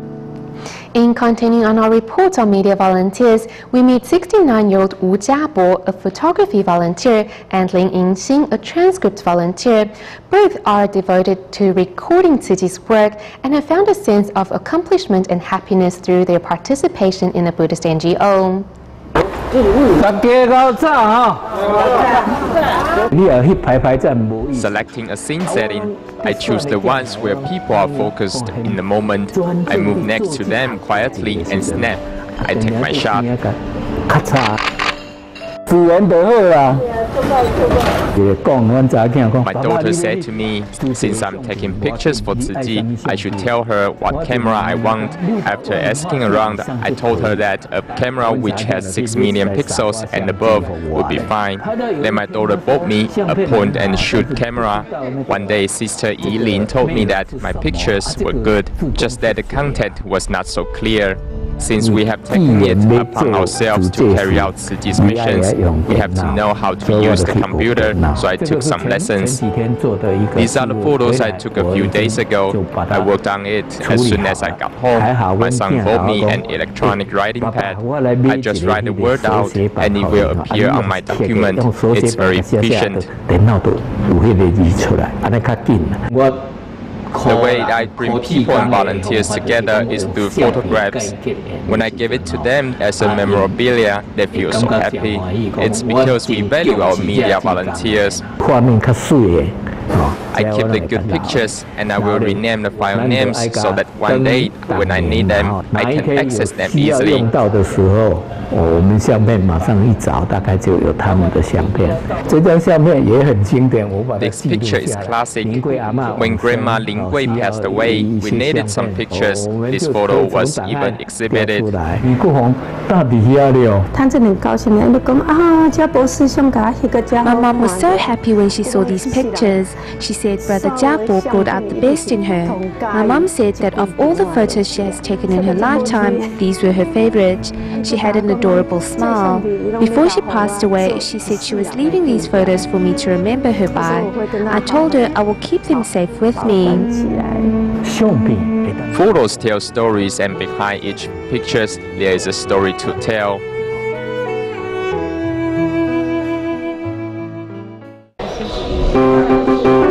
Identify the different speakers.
Speaker 1: In continuing on our report on media volunteers, we meet 69-year-old Wu Jiabo, a photography volunteer, and Lin Yingxing, a transcript volunteer. Both are devoted to recording Chi's work and have found a sense of accomplishment and happiness through their participation in a Buddhist NGO.
Speaker 2: Selecting a scene setting, I choose the ones where people are focused in the moment. I move next to them quietly and snap. I take my shot. My daughter said to me, since I'm taking pictures for Tzu I should tell her what camera I want. After asking around, I told her that a camera which has 6 million pixels and above would be fine. Then my daughter bought me a point and shoot camera. One day, Sister Yi told me that my pictures were good, just that the content was not so clear. Since we have taken it upon ourselves to carry out Chi's missions, we have to know how to use the computer, so I took some lessons. These are the photos I took a few days ago. I worked on it as soon as I got home. My son bought me an electronic writing pad. I just write the word out and it will appear on my document. It's very efficient. The way I bring people and volunteers together is through photographs. When I give it to them as a memorabilia, they feel so happy. It's because we value our media volunteers. I keep the good pictures and I will rename the file names so that one day when I need them, I can access them easily. This picture is classic. When Grandma Lin Gui passed away, we needed some pictures. This photo was even exhibited.
Speaker 3: 李国宏大底下了。
Speaker 4: 他真很高兴，你讲啊，家博士想给他拍个家。
Speaker 5: My mom was so happy when she saw these pictures. She said said Brother Jiabo brought out the best in her. My mum said that of all the photos she has taken in her lifetime, these were her favourites. She had an adorable smile. Before she passed away, she said she was leaving these photos for me to remember her by. I told her I will keep them safe with me.
Speaker 2: Photos tell stories and behind each picture there is a story to tell.